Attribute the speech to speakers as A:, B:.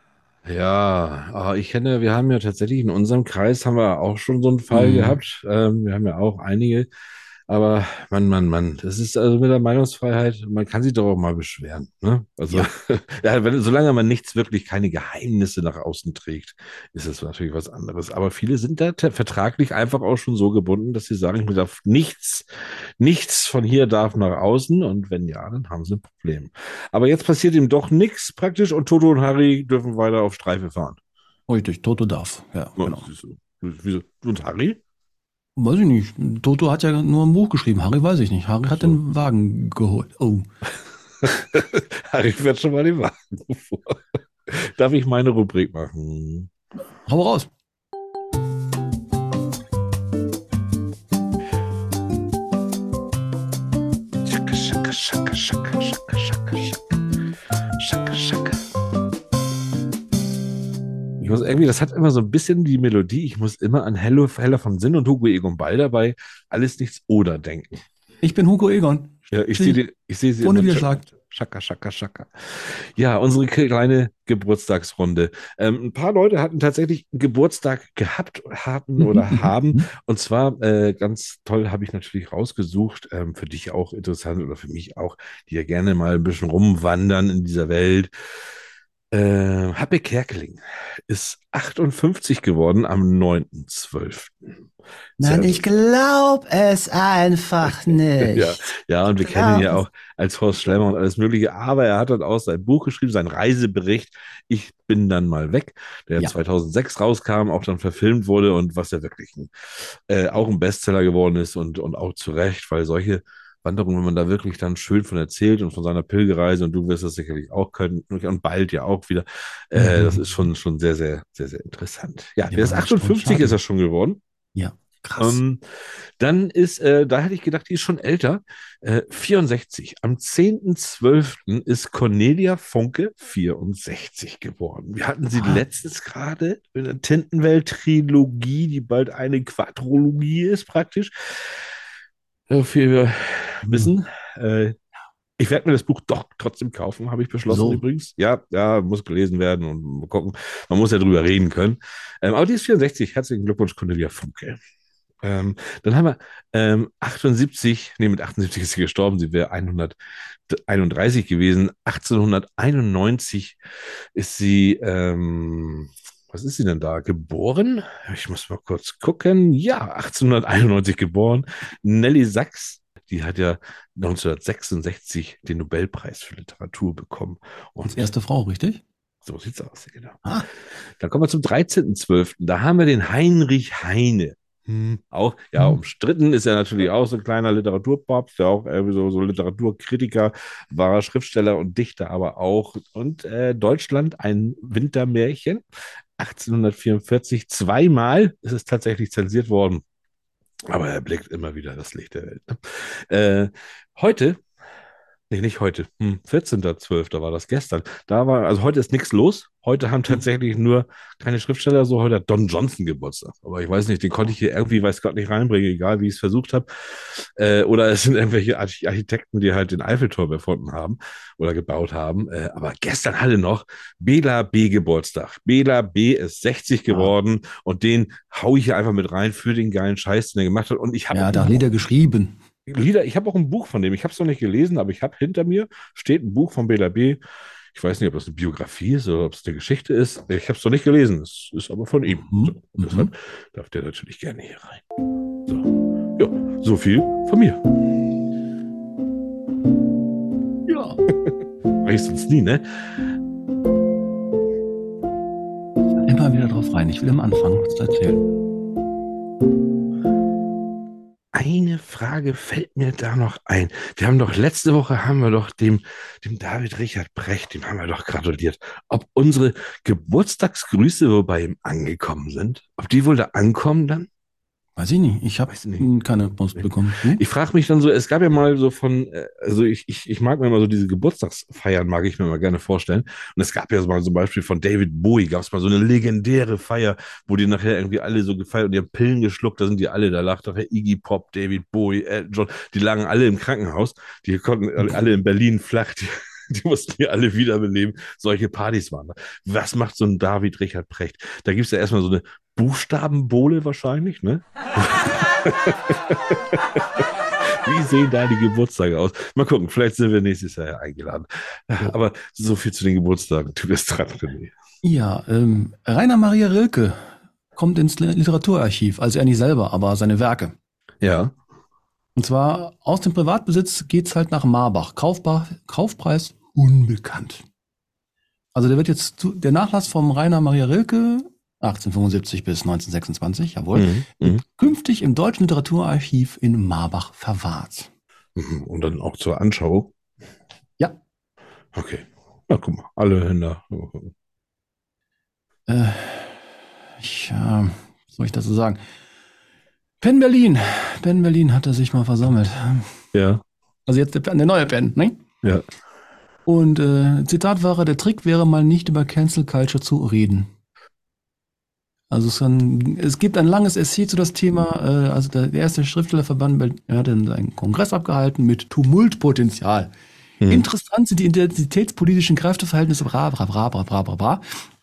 A: Ja, ah, ich kenne, wir haben ja tatsächlich in unserem Kreis haben wir auch schon so einen Fall
B: Mhm.
A: gehabt. Ähm, wir haben ja auch einige. Aber Mann, Mann, Mann, das ist also mit der Meinungsfreiheit, man kann sich doch auch mal beschweren. Ne? Also,
B: Ja.
A: ja, wenn, solange man nichts wirklich, keine Geheimnisse nach außen trägt, ist es natürlich was anderes. Aber viele sind da vertraglich einfach auch schon so gebunden, dass sie sagen, ich darf nichts, nichts von hier darf nach außen. Und wenn ja, dann haben sie ein Problem. Aber jetzt passiert ihm doch nichts praktisch und Toto und Harry dürfen weiter auf Streife fahren.
B: Richtig, Toto darf. Ja,
A: Ja,
B: genau.
A: Wieso? Und Harry?
B: Weiß ich nicht. Toto hat ja nur ein Buch geschrieben. Harry weiß ich nicht. Harry hat
A: So.
B: den Wagen geholt. Oh.
A: Harry fährt schon mal den Wagen vor. Darf ich meine Rubrik machen?
B: Hau raus.
A: Schacke, schacke, schacke, schacke, irgendwie, das hat immer so ein bisschen die Melodie. Ich muss immer an Hello, Heller von Sinn und Hugo Egon Ball dabei. Alles nichts oder denken.
B: Ich bin Hugo Egon.
A: Ja, ich sehe ich sehe sie
B: Ohne Widerschlag.
A: Schaka, schaka, schaka. Ja, unsere kleine Geburtstagsrunde. Ähm, ein paar Leute hatten tatsächlich Geburtstag gehabt, hatten
B: Mhm,
A: oder
B: mhm,
A: haben.
B: mhm.
A: Und zwar äh, ganz toll habe ich natürlich rausgesucht, ähm, für dich auch interessant oder für mich auch, die ja gerne mal ein bisschen rumwandern in dieser Welt. Äh, Happe Kerkeling ist 58 geworden am 9.12.
C: Nein, ich glaub es einfach nicht.
A: Ja, ja, und wir kennen ihn ja auch als Horst Schlemmer und alles Mögliche. Aber er hat dann auch sein Buch geschrieben, sein Reisebericht. Ich bin dann mal weg, der
B: Ja.
A: 2006 rauskam, auch dann verfilmt wurde und was ja wirklich ein, äh, auch ein Bestseller geworden ist und, und auch zu Recht, weil solche Wanderungen, wenn man da wirklich dann schön von erzählt und von seiner Pilgerreise und du wirst das sicherlich auch können und bald ja auch wieder, äh,
B: Mhm.
A: das ist schon, schon sehr, sehr, sehr, sehr interessant. Ja,
B: Ja,
A: der ist
B: aber
A: 58
B: spontan.
A: ist er schon geworden.
B: Ja, krass.
A: Ähm, dann ist, äh, da hätte ich gedacht, die ist schon älter. Äh, 64. Am 10.12. ist Cornelia Funke 64 geworden. Wir hatten sie
B: Ah.
A: letztens gerade in der Tintenwelt-Trilogie, die bald eine Quadrologie ist, praktisch. So viel wir wissen. Äh, ich werde mir das Buch doch trotzdem kaufen, habe ich beschlossen
B: So.
A: übrigens. Ja, ja, muss gelesen werden und mal gucken. Man muss ja drüber reden können. Ähm, aber die ist 64. Herzlichen Glückwunsch, Cornelia Funke. Ähm, dann haben wir ähm, 78, nee, mit 78 ist sie gestorben, sie wäre 131 gewesen. 1891 ist sie, ähm, was ist sie denn da? Geboren? Ich muss mal kurz gucken. Ja, 1891 geboren. Nelly Sachs, die hat ja 1966 den Nobelpreis für Literatur bekommen.
B: Als
A: Und
B: erste Frau, richtig?
A: so sieht's aus, genau.
B: Ah.
A: Dann kommen wir zum 13.12. Da haben wir den Heinrich Heine. Hm, auch, ja,
B: Hm.
A: umstritten ist er natürlich auch so ein kleiner Literaturpapst, der auch irgendwie so, so Literaturkritiker, wahrer Schriftsteller und Dichter, aber auch. Und äh, Deutschland, ein Wintermärchen. 1844, zweimal ist es tatsächlich zensiert worden. Aber er blickt immer wieder das Licht der Welt. Ne? Äh, heute, nee, nicht heute, hm, 14.12. war das gestern. Da war, also heute ist nichts los. Heute haben tatsächlich nur keine Schriftsteller so. Heute hat Don Johnson Geburtstag. Aber ich weiß nicht, den konnte ich hier irgendwie, weiß Gott, nicht reinbringen, egal wie ich es versucht habe. Äh, oder es sind irgendwelche Arch- Architekten, die halt den Eiffelturm erfunden haben oder gebaut haben. Äh, aber gestern hatte noch Bela B. Geburtstag. Bela B. ist 60 geworden und den hau ich hier einfach mit rein für den geilen Scheiß, den er gemacht hat. Und ich habe
B: Ja, da hat Lieder geschrieben.
A: Lieder, ich habe auch ein Buch von dem. Ich habe es noch nicht gelesen, aber ich habe hinter mir steht ein Buch von Bela B. Ich weiß nicht, ob das eine Biografie ist oder ob es eine Geschichte ist. Ich habe es noch nicht gelesen. Es ist aber von ihm.
B: Mhm.
A: So, und deshalb darf der natürlich gerne hier rein. So, ja, so viel von mir.
B: Ja.
A: Mach ich sonst nie, ne?
B: mal wieder drauf rein. Ich will am Anfang was erzählen.
A: Eine Frage fällt mir da noch ein. Wir haben doch letzte Woche haben wir doch dem, dem David Richard Brecht, dem haben wir doch gratuliert, ob unsere Geburtstagsgrüße wohl bei ihm angekommen sind. Ob die wohl da ankommen dann?
B: Weiß ich nicht. Ich habe keine Post bekommen. Du?
A: Ich frage mich dann so, es gab ja mal so von, äh, also ich, ich, ich mag mir mal so diese Geburtstagsfeiern, mag ich mir mal gerne vorstellen. Und es gab ja so mal zum Beispiel von David Bowie, gab es mal so eine legendäre Feier, wo die nachher irgendwie alle so gefeiert und die haben Pillen geschluckt, da sind die alle, da lag nachher Iggy Pop, David Bowie, Elton John, die lagen alle im Krankenhaus, die konnten alle- alle in Berlin flach, die, die mussten die alle wiederbeleben. Solche Partys waren da. Was macht so ein David Richard Precht? Da gibt es ja erstmal so eine Buchstabenbowle wahrscheinlich, ne? Wie sehen da die Geburtstage aus? Mal gucken, vielleicht sind wir nächstes Jahr ja eingeladen. Aber so viel zu den Geburtstagen. Du bist dran, René.
B: Ja, ähm, Rainer Maria Rilke kommt ins Li- Literaturarchiv, also er nicht selber, aber seine Werke.
A: Ja.
B: Und zwar aus dem Privatbesitz geht's halt nach Marbach. Kaufbar, Kaufpreis unbekannt. Also der wird jetzt zu, der Nachlass vom Rainer Maria Rilke 1875 bis 1926, jawohl,
A: Mhm. Mhm.
B: künftig im Deutschen Literaturarchiv in Marbach verwahrt.
A: Mhm. Und dann auch zur Anschauung.
B: Ja.
A: Okay. Na, guck mal, alle Hände.
B: Äh, ich, äh, was soll ich dazu sagen? Penn Berlin. Penn Berlin hat er sich mal versammelt.
A: Ja.
B: Also jetzt der, der neue Penn, ne?
A: Ja.
B: Und äh, Zitat war, der Trick wäre mal nicht über Cancel Culture zu reden. Also es, kann, es gibt ein langes Essay zu das Thema. Äh, also der, der erste Schriftstellerverband Berlin hat dann einen Kongress abgehalten mit Tumultpotenzial.
A: Hm.
B: Interessant sind die identitätspolitischen Kräfteverhältnisse. Bra, bra, bra, bra, bra, bra, bra.